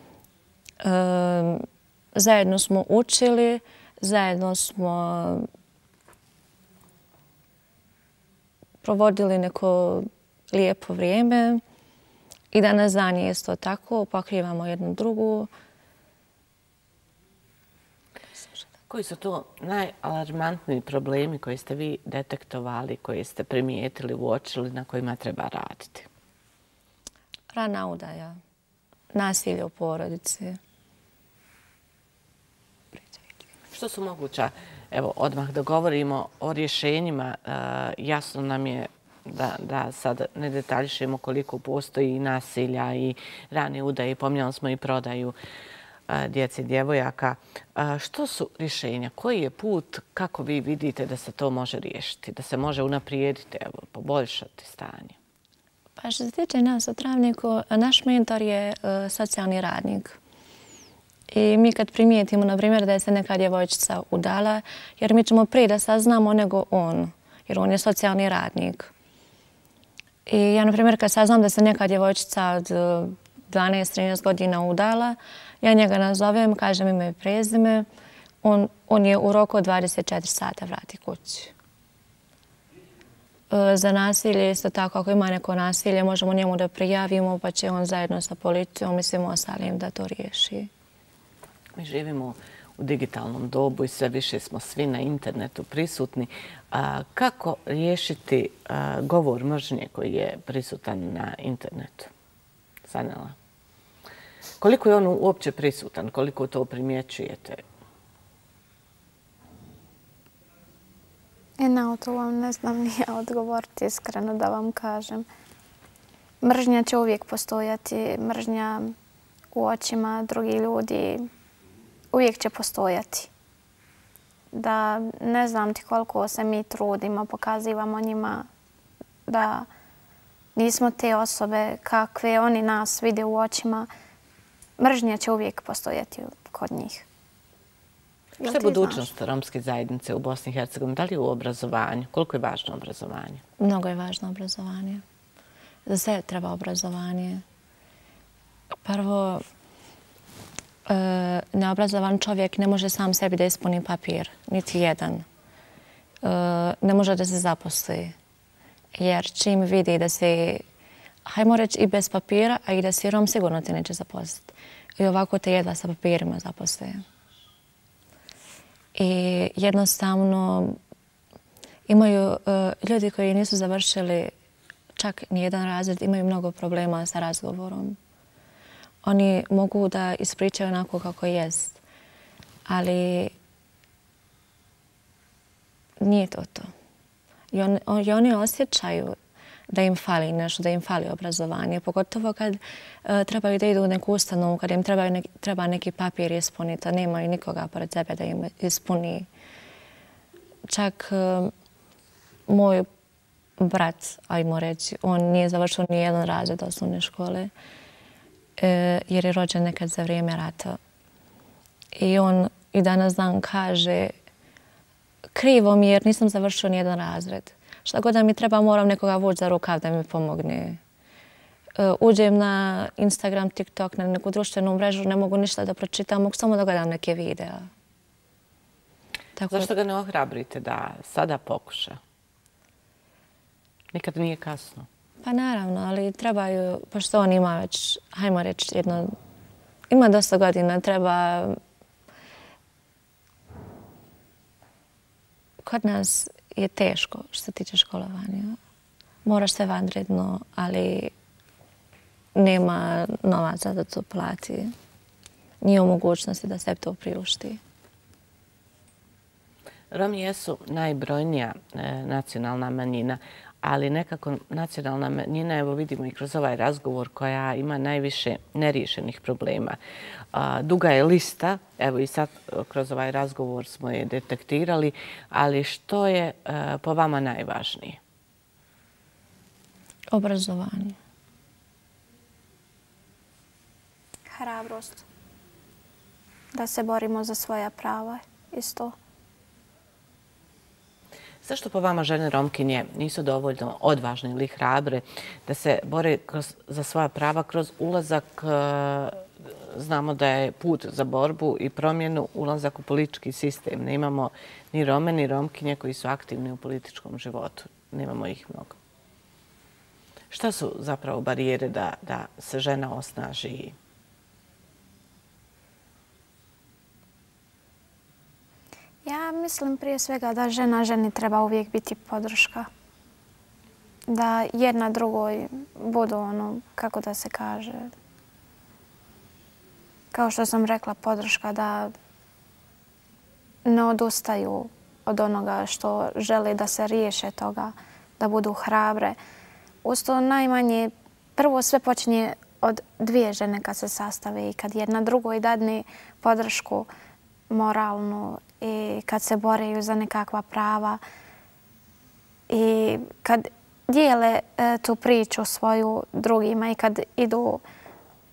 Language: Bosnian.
um, zajedno smo učili, zajedno smo provodili neko lijepo vrijeme i danas dan je isto tako, pokrivamo jednu drugu. Koji su to najalarmantniji problemi koji ste vi detektovali, koji ste primijetili, uočili, na kojima treba raditi? Rana udaja, nasilje u porodici. Što su moguća? Evo, odmah da govorimo o rješenjima. E, jasno nam je da, da sad ne detaljišemo koliko postoji nasilja i rane udaje. Pomljali smo i prodaju e, djece i djevojaka. E, što su rješenja? Koji je put kako vi vidite da se to može riješiti, da se može unaprijediti, evo, poboljšati stanje? Pa što se tiče nas u Travniku, naš mentor je socijalni radnik. I mi kad primijetimo, na primjer, da je se neka djevojčica udala, jer mi ćemo prije da saznamo nego on, jer on je socijalni radnik. I ja, na primjer, kad saznam da se neka djevojčica od e, 12-13 godina udala, ja njega nazovem, kažem ime i prezime, on, on je u roku od 24 sata vrati kući. E, za nasilje, isto tako, ako ima neko nasilje, možemo njemu da prijavimo, pa će on zajedno sa policijom i svim ostalim da to riješi. Mi živimo u digitalnom dobu i sve više smo svi na internetu prisutni. Kako riješiti govor mržnje koji je prisutan na internetu? Sanela. Koliko je on uopće prisutan? Koliko to primjećujete? E, na to vam ne znam nije odgovoriti iskreno da vam kažem. Mržnja će uvijek postojati. Mržnja u očima drugih ljudi uvijek će postojati. Da ne znam ti koliko se mi trudimo, pokazivamo njima da nismo te osobe kakve oni nas vide u očima. Mržnja će uvijek postojati kod njih. Što je budućnost romske zajednice u Bosni i Hercegovini? Da li je u obrazovanju? Koliko je važno obrazovanje? Mnogo je važno obrazovanje. Za sve treba obrazovanje. Prvo, e, neobrazovan čovjek ne može sam sebi da ispuni papir, niti jedan. E, ne može da se zaposli. Jer čim vidi da se, hajmo reći, i bez papira, a i da si rom, sigurno te neće zaposliti. I ovako te jedva sa papirima zaposli. I jednostavno imaju e, ljudi koji nisu završili čak ni jedan razred, imaju mnogo problema sa razgovorom. Oni mogu da ispričaju onako kako jest, ali nije to to. I, on, on, I oni osjećaju da im fali nešto, da im fali obrazovanje. Pogotovo kad e, trebaju da idu u neku ustanovu, kad im trebaju neki, treba neki papir ispuniti, a nemaju nikoga pored sebe da im ispuni. Čak e, moj brat, ajmo reći, on nije završio ni jedan razred osnovne škole, e, jer je rođen nekad za vrijeme rata. I on i danas dan kaže krivo mi jer nisam završio nijedan razred šta god da mi treba, moram nekoga vući za rukav da mi pomogne. E, uđem na Instagram, TikTok, na neku društvenu mrežu, ne mogu ništa da pročitam, mogu samo da gledam neke videa. Tako... Zašto ga ne ohrabrite da sada pokuša? Nikad nije kasno. Pa naravno, ali trebaju, pošto on ima već, hajmo reći, jedno, ima dosta godina, treba kod nas je teško što se tiče školovanja. Moraš sve vanredno, ali nema novaca da to plati. Nije u mogućnosti da se to priušti. Romi jesu najbrojnija e, nacionalna manjina, ali nekako nacionalna manjina, evo vidimo i kroz ovaj razgovor, koja ima najviše neriješenih problema. Duga je lista, evo i sad kroz ovaj razgovor smo je detektirali, ali što je e, po vama najvažnije? Obrazovanje. Hrabrost. Da se borimo za svoja prava. Isto. Zašto po vama žene Romkinje nisu dovoljno odvažne ili hrabre da se bore kroz, za svoja prava kroz ulazak, e, znamo da je put za borbu i promjenu ulazak u politički sistem. Ne imamo ni Rome ni Romkinje koji su aktivni u političkom životu. Nemamo ih mnogo. Šta su zapravo barijere da, da se žena osnaži i Ja mislim prije svega da žena ženi treba uvijek biti podrška. Da jedna drugoj budu ono, kako da se kaže, kao što sam rekla, podrška da ne odustaju od onoga što žele da se riješe toga, da budu hrabre. Usto najmanje, prvo sve počinje od dvije žene kad se sastave i kad jedna drugoj dadne podršku moralnu i kad se boreju za nekakva prava i kad dijele e, tu priču svoju drugima i kad idu